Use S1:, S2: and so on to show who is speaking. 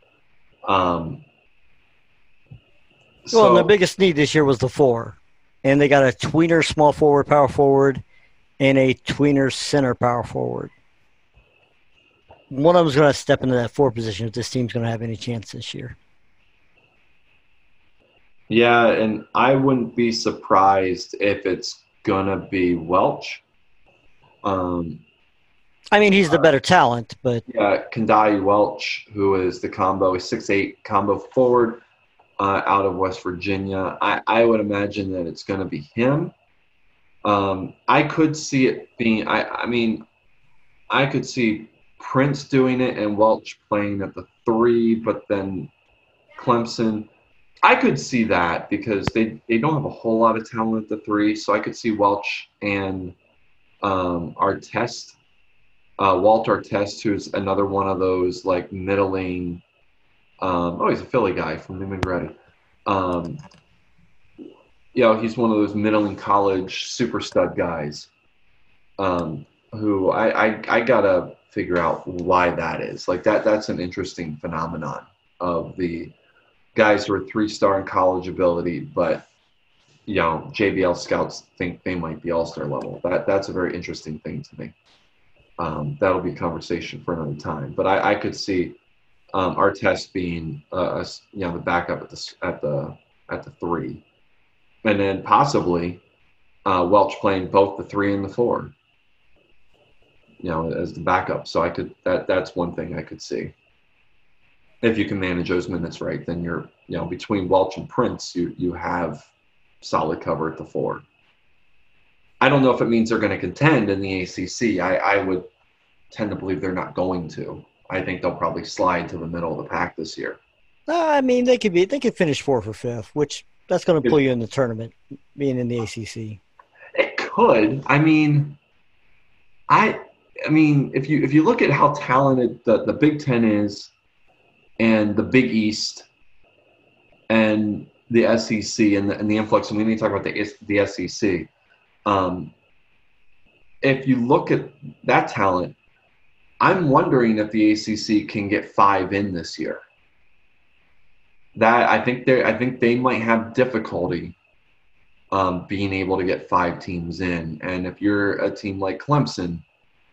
S1: Um,
S2: so, well, the biggest need this year was the four, and they got a tweener small forward, power forward, and a tweener center power forward. One of them's going to step into that four position if this team's going to have any chance this year.
S1: Yeah, and I wouldn't be surprised if it's going to be Welch. Um,
S2: I mean, he's the better talent, but
S1: yeah, Kandai Welch, who is the combo, six eight combo forward uh, out of West Virginia. I, I would imagine that it's going to be him. Um, I could see it being. I, I mean, I could see Prince doing it and Welch playing at the three, but then Clemson. I could see that because they, they don't have a whole lot of talent at the three, so I could see Welch and um, Artest, uh, Walt Artest, who's another one of those like middling um, oh, he's a Philly guy from Newman Ready. Um, you know, he's one of those middling college super stud guys. Um, who I, I I gotta figure out why that is. Like that that's an interesting phenomenon of the guys who are three star in college ability, but you know, JBL scouts think they might be all star level. That that's a very interesting thing to me. Um, that'll be conversation for another time. But I, I could see um, test being uh, you know the backup at the at the at the three, and then possibly uh, Welch playing both the three and the four. You know, as the backup. So I could that that's one thing I could see. If you can manage those minutes right, then you're you know between Welch and Prince, you you have solid cover at the four. I don't know if it means they're going to contend in the ACC. I, I would tend to believe they're not going to. I think they'll probably slide to the middle of the pack this year.
S2: Uh, I mean, they could be they could finish fourth or fifth, which that's going to pull you in the tournament, being in the ACC.
S1: It could. I mean, I I mean, if you if you look at how talented the, the Big Ten is, and the Big East, and the SEC and the, and the influx, and we need to talk about the the SEC. Um, if you look at that talent, I'm wondering if the ACC can get five in this year. That I think they I think they might have difficulty um, being able to get five teams in, and if you're a team like Clemson,